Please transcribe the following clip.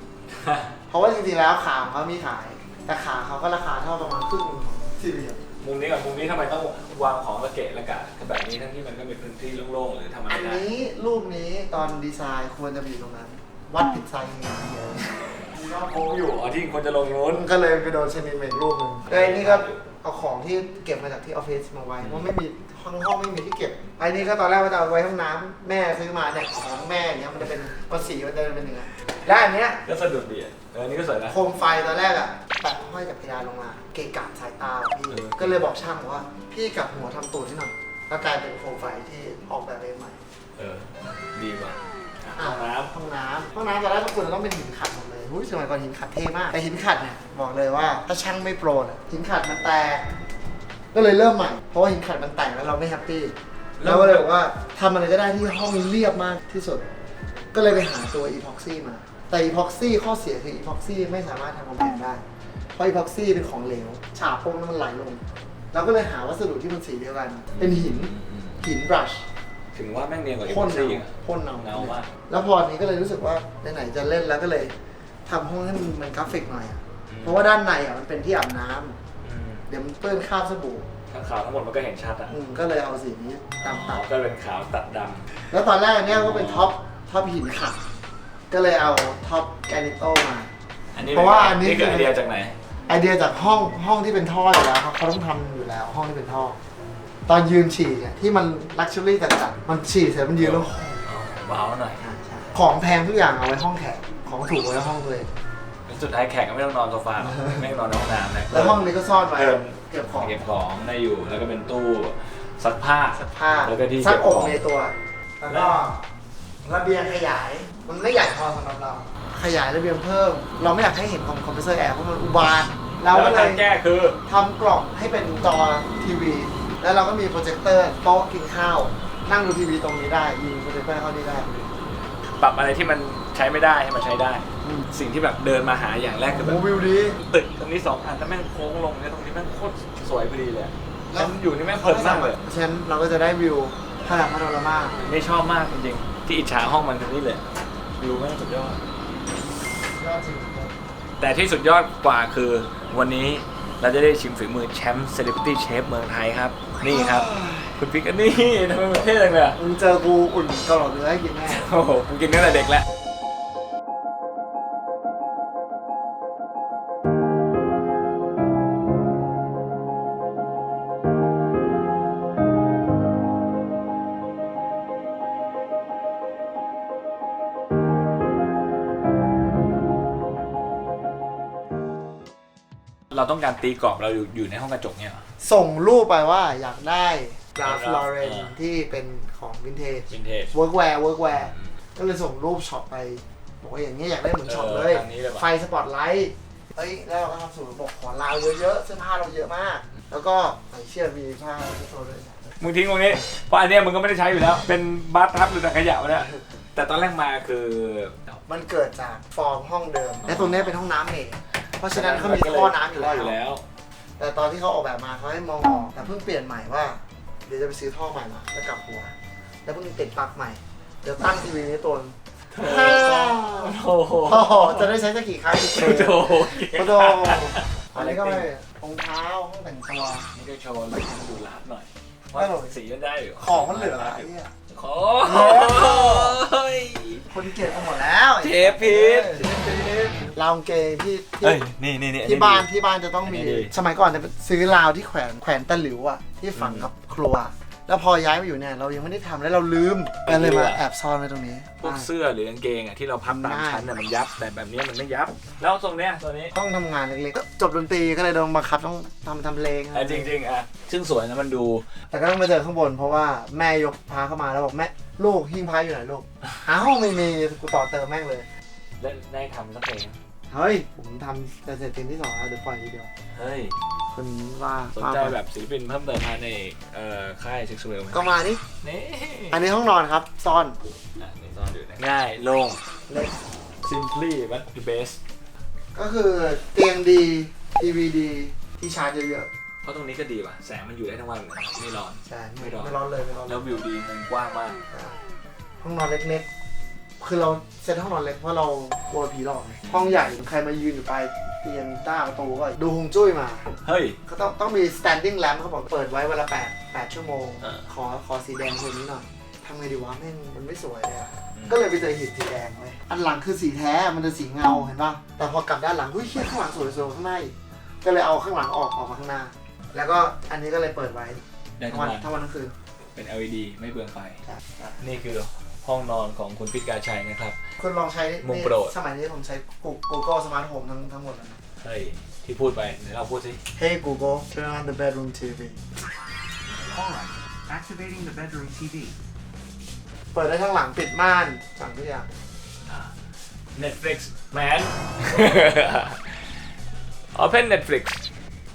เพราะว่าจริงๆแล้วขาของเขามีขาย แต่ขาเขาก็ราคาเท่าประมาณครึ่งหนึ่งของ ทีวีอะมุมนี้กับมุมนี้ทำไมต้องวางของระเกะระกะแบบนี้ทั้งที่มันก็เป็นพื้นที่โล่งๆหรือทำอะไรอันได้นี้รูปนี้ตอนดีไซน์ควรจะไปอยู่ตรงนั้น วัดผิดไซส์เงี้ยมึงก็โค้งอยู่อ๋อที่คนจะลงนู้นก็เลยไปโดนชนิเมกรูปหนึงเอ้ยนี่ก็ เอาของที่เก็บมาจากที่ออฟฟิศมาไว้เพราะไม่มีห้องห้องไม่มีที่เก็บไอ้นี่ก็ตอนแรกว่าจะเอาไว้ห้องน้ำแม่ซื้อมาเนี่ยของแม่อย่างเงี้ยมันจะเป็นมันสีมันจะเป็นอย่างเงี้ยและอันเนี้ย ก็สะดุดดีอะเออนี่ก็สวยนะ โคมไฟตอนแรกอะแปะห้อยจากเพดานลงมาเกะกะสายตาพี่ เออ ก็เลยบอกช่างว่า พี่กลับหัวทำตูดให้หน่อยแล้วกลายเป็นโคมไฟที่ออกแบบเองใหม่ เออ ดีว่ะอะอะ ห้องน้ห้องน้ำห้องน้ำตอนแรกทุกคนต้องเป็นหินขัดหมดเลยหุ้ยสมัยก่อนหินขัดเท่มาก แต่หินขัดเนี่ยบอกเลยว่าถ้าช่างไม่โปรเนี่ยหินขัดมันแตก ก็เลยเริ่มใหม่ เพราะว่าหินขัดมันแตกแล้วเราไม่แฮปปี้เราก็เลยบอกว่าทำอะไรก็ได้ที่ห้องเรียบมากที่สุด ก็เลยไปหาตัวอีพ็อกซี่มา แต่อีพ็อกซี่ข้อเสียคืออีพ็อกซี่ไม่สามารถทำกำแพงได้ เพราะอีพ็อกซี่เป็นของเหลว ฉาบปุ๊บแล้วมันไหลลง เราก็เลยหาวัสดุที่มันสีเดียวกัน เป็นหินำหินบรัช ถึงว่าแม่งเนียนกว่าพ่นซี่เอาอีกอะพ่นเอาเงามากแล้วพออันนี้ก็เลยรู้สึกว่าไหนๆจะเล่นแล้วก็เลยทำห้องให้มันมันกราฟิกหน่อยอะเพราะว่าด้านในอะมันเป็นที่อาบน้ำอืมเดี๋ยวมันเปื้อนคราบสบู่ทั้งขาวทั้งหมดมันก็เห็นชัดอะอืมก็เลยเอาสีนี้ตามอ๋ตัอดก็เป็นขาวตัดดแล้วตอนแรกอันเนี้ยก็เป็นท็อปท็อปหินขัดก็เลยเอาท็อปแกนิโตมาำอันนี้เพราะว่าอันนี้ นี่คือคือไอเดียจากไหน ไอเดียจากห้องห้องที่เป็นท่ออยู่แล้วเขาเขาต้องทำอยู่แล้วห้องที่เป็นท่อ ตอนยืนฉี่เนี่ยที่มันลักชัวรี่จัดๆมันฉี่เสร็จมันยืนแล้วว้าวหน่อย ของแพงทุกอย่างเอาไว้ห้องแขกของถูกเอาไว้ห้องตัวเองแล้วสุดท้ายแขกก็ไม่ต้องนอนโซฟาหรอกไม่ต้องนอนในห้องน้ำนะแล้วห้องนี้ก็ซ่อนไว้เพิ่มเก็บของเก็บของได้อยู่ แล้วก็เป็นตู้ซักผ้า ซักผ้าแล้วก็ที่ซักเก็บอขกองในตัว แล้วก็ระเบียงขยาย มันไม่ใหญ่พอสำหรับเรา ขยายระเบียงเพิ่ม เราไม่อยากให้เห็นคอมคอมเพรสเซอร์แอร์เพราะมันอุบาทเราแล้วก็เลทายงแก้คือทำกล่องให้เป็นจอทีวี แล้วเราก็มีโปรเจคเตอร์โต๊ะกินข้าว นั่งดูทีวีตรงนี้ได้ยิงโปรเจคเตอร์เข้านี่ได้ปรับอะไรที่มันใช้ไม่ได้ให้มันใช้ได้อืมสิ่งที่แบบเดินมาหาอย่างแรกคือแบโมบวิวดี ตึกตรงนี้สองอันแล้วแม่งโค้งลงเนี่ยตรงนี้แม่งโคตรสวยพอดีเลยแล้แล้ว วอยู่นี่แม่งเพลินมากเลยฉะนั้นเราก็จะได้วิวผนังพาโนรามานี่ชอบมากจริงๆที่อิจฉาห้องมันตรงนี้เลยวิวแม่งสุดยอด ยอดจริงแต่ที่สุดยอดกว่าคือวันนี้เราจะได้ชิมฝีมือแชมป์เซเลบริตี้เชฟเมืองไทยครับ นี่ครับ คุณปิ๊กอันนี้ทำไมมันเท่จังเลยอะมึงเจอกูอุ่นเกาเหลาเนื้อให้กินแน่โอ้โหกูกินตั้งแต่เด็กแล้ว เราต้องการตีกรอบเราอยู่อยู่ในห้องกระจกเนี่ยเหรอ ส่งรูปไปว่าอยากได้กราฟ Ralph ลอเรนอ่าที่เป็นของวินเทจวินเทจเวิร์กแวร์เวิร์กแวร์ก็เลยส่งรูปช็อปไปบอกว่าอย่างนี้ยอยากได้เหมือนช็อปเลยทางนี้เลยว่ะไฟสปอตไลท์เฮ้ยแล้วเราก็ทำสูตรบอกขอลาวเยอะๆเสื้อผ้าเราเยอะมาก แล้วก็ไอเชื่อมีผ้าที่โชว์ด้วยมึงทิ้งตรงนี้เพราะอันเนี้ยมึงก็ไม่ได้ใช้อยู่แล้ว เป็นบัตทับหรือตะขยะวะเนี่ยแต่ตอนแรกมาคือ มันเกิดจากฟอร์มห้องเดิม และตรงเนี้ยเป็นห้องน้ำเองเพราะฉะนั้นเขามีท่อน้ำอยู่ท่ออยู่แล้ว แล้วแต่ตอนที่เขาออกแบบมาเขาให้มองออกแต่เพิ่งเปลี่ยนใหม่ว่า เดี๋ยวจะไปซื้อท่อใหม่มาแล้วกลับหัว แล้วเพิ่งติดปลั๊กใหม่ เดี๋ยวตั้งทีวีนี้ตัวนึงโอ้โหโอ้โหจะได้ใช้สักกี่ครั้งดีเจโอ้โหโอ้โหอันนี้ก็ไม่รองเท้าห้องแต่งตัวนี่ก็โชว์แล้วดูลาบหน่อยไม่หรอกสีมันได้อยู่ของมันเหลืออะไรเนี่ย ขอเคนเกลียดกันหมดแล้วเชฟพีทราวเกงที่ที่ เอ้ยนี่นี่นี่ที่บ้านที่บ้านจะต้องมี อันนี้ดี สมัยก่อนจะซื้อราวที่แขวนแขวนตะหลิวอะที่ฝังกับครัว แล้วพอย้ายมาอยู่เนี่ยเรายังไม่ได้ทำแล้วเราลืมก็เลยมาแอบซ่อนไว้ตรงนี้พวกเสื้อหรือกางเกงอะที่เราพับตามง่ายชั้นน่ะมันยับ แต่แบบนี้มันไม่ยับ แล้วตรงเนี้ยตัวนี้ต้องทำงานเล็กๆก็จบดนตรีก็เลยโดนบังคับต้องทำทำเพลงอะจริงๆอะซึ่งสวยนะมันดู แต่ก็ต้องมาเจอข้างบนเพราะว่าแม่ยกพาเข้ามาแล้วบอกแม่ลูกหิ้งพาอยู่ไหนลูกอ้าวไม่มีกูต่อเติมแม่งเลย ได้ได้ทำสักเพลง เฮ้ย ผมทำจะเสร็จเพลงที่สองแล้วเดี๋ยวปล่อยทีเดียวเฮ้ย คนว่าสนว่าใจไปแบบศิลปินเพิ่มเติมมาในเอ่อค่ายเซ็กซ์เวลไหมก็มานี่นี่อันนี้ห้องนอนครับ ซ่อน อะนี่ซ่อนอยู่นะง่ายโล่งเล็ก simply but the best ก็คือเตียงดีทีวีดีที่ชาร์จเยอะเพราะตรงนี้ก็ดีว่ะ แสงมันอยู่ได้ทั้งวันเลยไม่ร้อน ๆใช่ไม่ไม่ร้อนร้อนเลยไม่ร้อนเลแล้ยววิวดีมุมกว้างมากห้องนอนเล็กๆ คือเราเซตห้องนอนเล็กเพราะเรากลัวผีหลอกไงห้องใหญ่ใครมายืนอยู่ปลายเตียงต้าประตูก็ดูฮวงจุ้ยมา เฮ้ย ก็ต้องต้องมี standing lamp เขาบอกเปิดไว้เวนลา8 8 ชั่วโมงเออขอขอสีแดงคนนี้หน่อยทำไงดีวะแม่งมันไม่สวยเลยอะอืมก็เลยไปเจอหินสีแดงเลยอันหลังคือสีแท้มันจะสีเงาเห็นป่ะแต่พอกลับด้านหลังหุ้ยเชี่ยข้างหลังสวยๆข้างในอีกก็เลยเอาข้างหลังออกออกมาข้างหน้า แล้วก็อันนี้ก็เลยเปิดไว้ได้ทั้ทั้งงวันวันทั้งวันทั้งคืนเป็น LED ไม่เปลืองไฟใช่ใช่นี่คือ ห้องนอนของคุณพิษกาชัยนะครับ คุณลองใช้มุมโปรด สมัยนี้ผมใช้ Google Smart Home ทั้งทั้งหมดเลยนะ เฮ้ย ที่พูดไปเดี๋ยวเราพูดสิ Hey Google turn on the bedroom TV Alright, activating the bedroom TV. เปิดได้ทั้งหลังปิดม่านสั่งทุกอย่าง Netflix man Open Netflix